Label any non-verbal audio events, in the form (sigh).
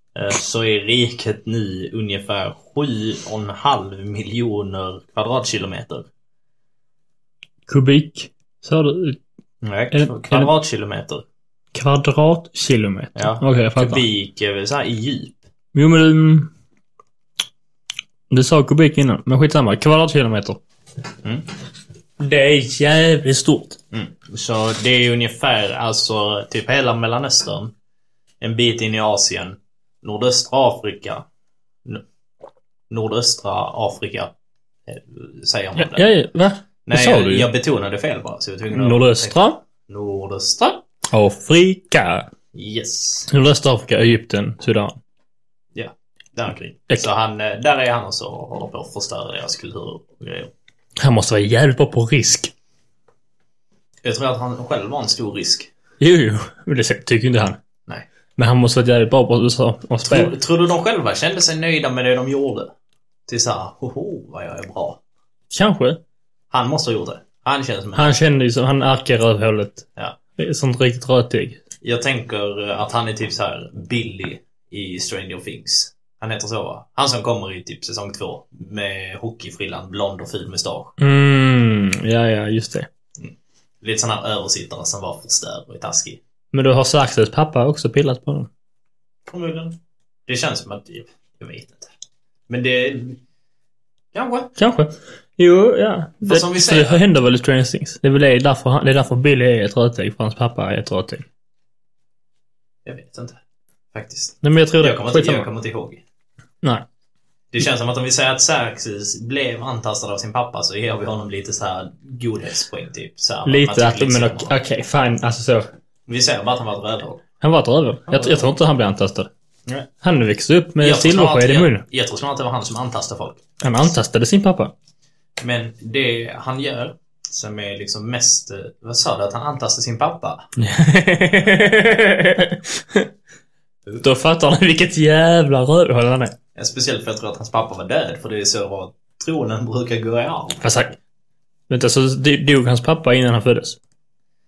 eh, så är riket nu ungefär 7,5 miljoner kvadratkilometer. Kubik. Så du Nej, Eller- kvadratkilometer. kvadratkilometer. Ja. Okej, jag fattar. Kubik är väl så här i djup. Jo, men du... Du sa kubik innan, men skitsamma. Kvadratkilometer. Mm. Det är jävligt stort. Mm. Så det är ungefär, alltså typ hela Mellanöstern, en bit in i Asien, nordöstra Afrika, n- nordöstra Afrika, eh, säger man Ja, det. ja, ja, va? Nej, sa jag, du ju. jag betonade fel bara. Så jag var tvungen att- Nordöstra Nordöstra. Afrika. Yes. Nordöstra Afrika, Egypten, Sudan. Där omkring. Ex- Så han, eh, där är han också och håller på att förstöra deras kultur och grejer. Han måste vara jävligt bra på risk. Jag tror att han själv var en stor risk. Jo, jo. Men det tycker ju inte han. Nej. Men han måste vara jävligt bra på att- att Tror, spela. tror du de själva kände sig nöjda med det de gjorde? Till såhär, hoho vad jag är bra. Kanske. Han måste ha gjort det. Han känns som en... Han kände ju som, han arkar rövhålet. Ja. Det är Sånt riktigt rötägg. Jag tänker eh, att han är typ så här Billy i Stranger Things. Han heter så va? Han som kommer i typ säsong två. Med hockeyfrillan, blond och ful mustasch. Mm, ja, ja, just det. Lite sån här översittare som var förstörd och är taskig. Men då har Xerxes pappa också pillat på honom. Förmodligen. Det känns som att... typ, Jag vet inte. Men det... Kanske. Kanske. Jo, ja. Det, som vi så säger- det händer väl i Stranger Things. Det är väl det, därför, han, det är därför Billy är ett rötägg, för hans pappa är ett rötägg. Jag vet inte. Faktiskt. Nej, men jag tror det. Jag kommer, inte, jag Skitsamma. kommer inte ihåg. Nej. Det känns som att om vi säger att Xerxes blev antastad av sin pappa så ger vi honom lite så här godhetspoäng typ. Så här, man Lite tycker att, lite men synd om okej, honom. okej, fine. Alltså så. Vi säger bara att han var ett rövhål. Han var ett rövhål. Jag, jag tror inte han blev antastad. Nej. Han växte upp med Jag tror snarare silversked att- i munnen. Jag, jag tror snarare att det var han som antastade folk. Han antastade sin pappa. Men det han gör som är liksom mest... eh, Vad sa du? Att han antastade sin pappa? Då fattar ni vilket jävla rövhål han är. Ja, Speciellt för jag tror att hans pappa var död, för det är så vad tronen (laughs) brukar gå i arv. Fast han... Vänta, så d- dog hans pappa innan han föddes?